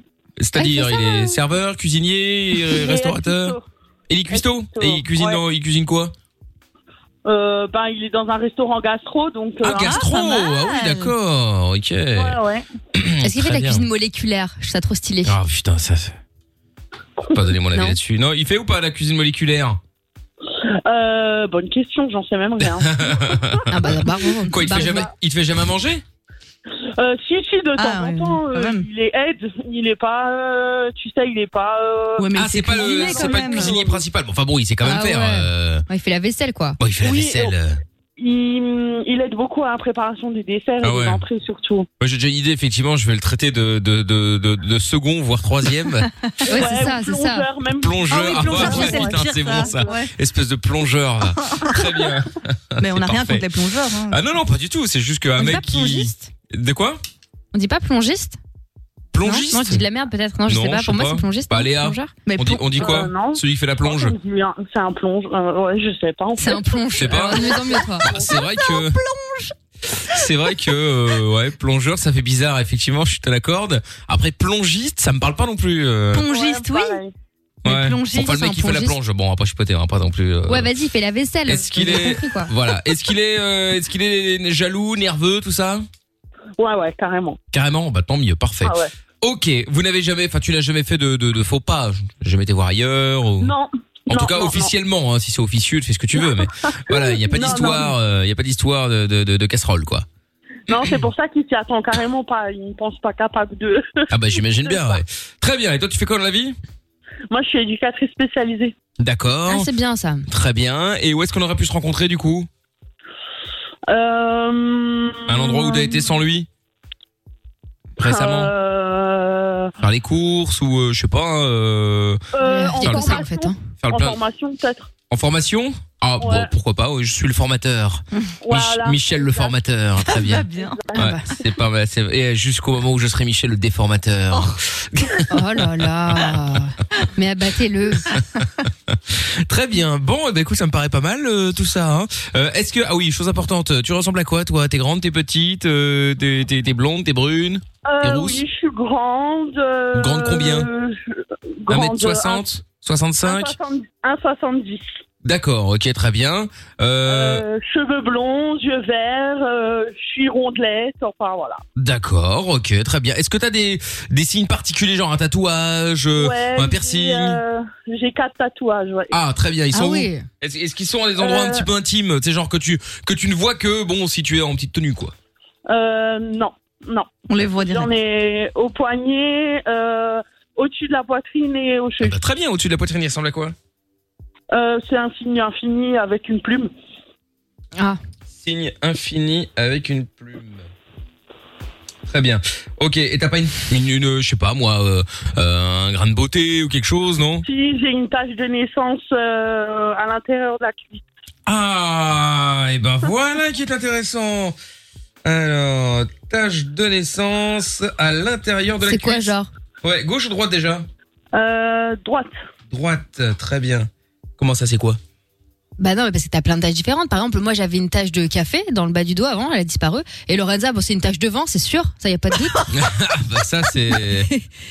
C'est-à-dire, il est serveur, cuisinier, euh, Il est restaurateur. Et il est cuistot Et il cuisine, dans- il cuisine quoi Euh, ben, il est dans un restaurant gastro, donc. euh, Ah, gastro Ah oui, d'accord, ok. Ouais, ouais. Est-ce qu'il fait de la Très bien. cuisine moléculaire Je trouve ça trop stylé. Ah putain, ça. c'est- Faut Pas donner mon avis Non. là-dessus. Non, il fait ou pas la cuisine moléculaire Euh, bonne question, j'en sais même rien. Ah bah, Quoi, il te, fait jamais, il te fait jamais à manger Euh, si, si, de Ah, temps ouais, en temps, euh, il est aide, il est pas, euh, tu sais, il est pas. euh, Ah, c'est pas, le, c'est pas le cuisinier principal. Bon, enfin bon, il sait quand même Ah faire. ouais. euh, Ouais, il fait la vaisselle, quoi. Bon, il fait la Oui, vaisselle. euh. Il, il aide beaucoup à la préparation des desserts Ah et ouais. des entrées surtout. Moi, j'ai déjà une idée, effectivement, je vais le traiter de, de, de, de, de second, voire troisième. Ouais, c'est ça, ou c'est ça. plongeur, même. plongeur. Ah oui, plongeur, ouais, ça, c'est le putain, pire, hein, c'est bon ça. ça. Ouais. Espèce de plongeur. là. Très bien. Mais on C'est n'a rien parfait. contre les plongeurs. hein. Ah non, non, pas du tout. C'est juste qu'un On dit mec pas qui. plongiste De quoi On dit pas plongiste Plongiste Non, non, je dis de la merde peut-être. Non, je sais pas. Pour moi, c'est plongiste. Bah, non, Léa. plongeur. on, dit, on dit quoi Euh, non. Celui qui fait la plonge. On dit un- C'est un plonge. euh, ouais, je sais pas. en fait. C'est un plonge. Je sais pas. Alors, de mieux en mieux, toi. Bah, c'est vrai que. C'est vrai que euh, ouais plongeur ça fait bizarre effectivement je te l'accorde après plongiste ça me parle pas non plus euh. Plongiste, oui. ouais. plongiste, enfin le mec enfin, qui fait la plongiste. plonge bon après je suis poté, hein, pas non plus euh. Ouais, vas-y, il fait la vaisselle. Est-ce qu'il J'ai est- compris, quoi. voilà est-ce qu'il est euh, est-ce qu'il est jaloux nerveux tout ça Ouais, ouais, carrément. carrément bah tant mieux parfait Ah ouais. ok vous n'avez jamais enfin tu l'as jamais fait de, de, de faux pas jamais été voir ailleurs ou... Non. En non, tout cas, non, officiellement, hein, si c'est officieux, tu fais ce que tu veux, mais voilà, il n'y a pas Non, non. d'histoire, euh, il y a pas d'histoire de, de, de- de casserole, quoi. Non, Non, c'est pour ça qu'il s'y attend carrément pas. Il ne pense pas capable de. Ah bah j'imagine bien. ouais. Très bien. Et toi, tu fais quoi dans la vie Moi, je suis éducatrice spécialisée. D'accord. Ah, c'est bien ça. Très bien. Et où est-ce qu'on aurait pu se rencontrer du coup Euh, Un endroit où t'as été sans lui Récemment euh, Faire les courses ou euh, je sais pas. euh, euh, en faire le- formation, faire le en plein- formation peut-être. En formation Ah Ouais. bon, pourquoi pas ouais, Je suis le formateur. Voilà. Mmh. Mich- Michel le formateur, très bien. bien. Ouais, c'est pas mal. c'est- Et jusqu'au moment où je serai Michel le déformateur. Oh là là. Mais abattez-le. Très bien. Bon, d'un coup, ça me paraît pas mal euh, tout ça. hein. Euh, Est-ce que ah oui, chose importante, tu ressembles à quoi toi T'es grande, t'es petite, euh, t'es t'es- t'es blonde, t'es brune, t'es Euh, rousse oui, je suis grande. euh, Grande combien je- grande, 1m60, euh, 65 1,70. D'accord, ok, très bien. Euh, Euh, cheveux blonds, yeux verts, euh, je suis rondelette, enfin voilà. D'accord, ok, très bien. Est-ce que t'as des des signes particuliers, genre un tatouage, euh, Ouais, un j'ai, piercing euh, J'ai quatre tatouages. ouais. Ah très bien, ils sont où Est-ce est-ce qu'ils sont à des endroits un Euh, petit peu intimes, tu sais, genre que tu que tu ne vois que bon si tu es en petite tenue quoi. Euh, non, non. On les voit direct. J'en ai au poignet, euh, au-dessus de la poitrine et au cheveu. Bah, très bien, au-dessus de la poitrine, il ressemble à quoi Euh, c'est un signe infini avec une plume. Ah. Signe infini avec une plume. Très bien. Ok, et t'as pas une, une, une, je sais pas moi, euh, euh, un grain de beauté ou quelque chose, non Si j'ai une tache de naissance euh, à l'intérieur de la cuisse. Ah, et ben voilà qui est intéressant. Alors, tâche de naissance à l'intérieur de la C'est quoi, cuisse. genre Ouais, gauche ou droite déjà Euh, droite. Droite, très bien. Comment ça, c'est quoi Bah non, mais parce que t'as plein de taches différentes. Par exemple, moi j'avais une tache de café dans le bas du doigt avant, elle a disparu. Et Lorenza, bon, c'est une tache de vin, c'est sûr, ça y a pas de doute. Ah bah ça c'est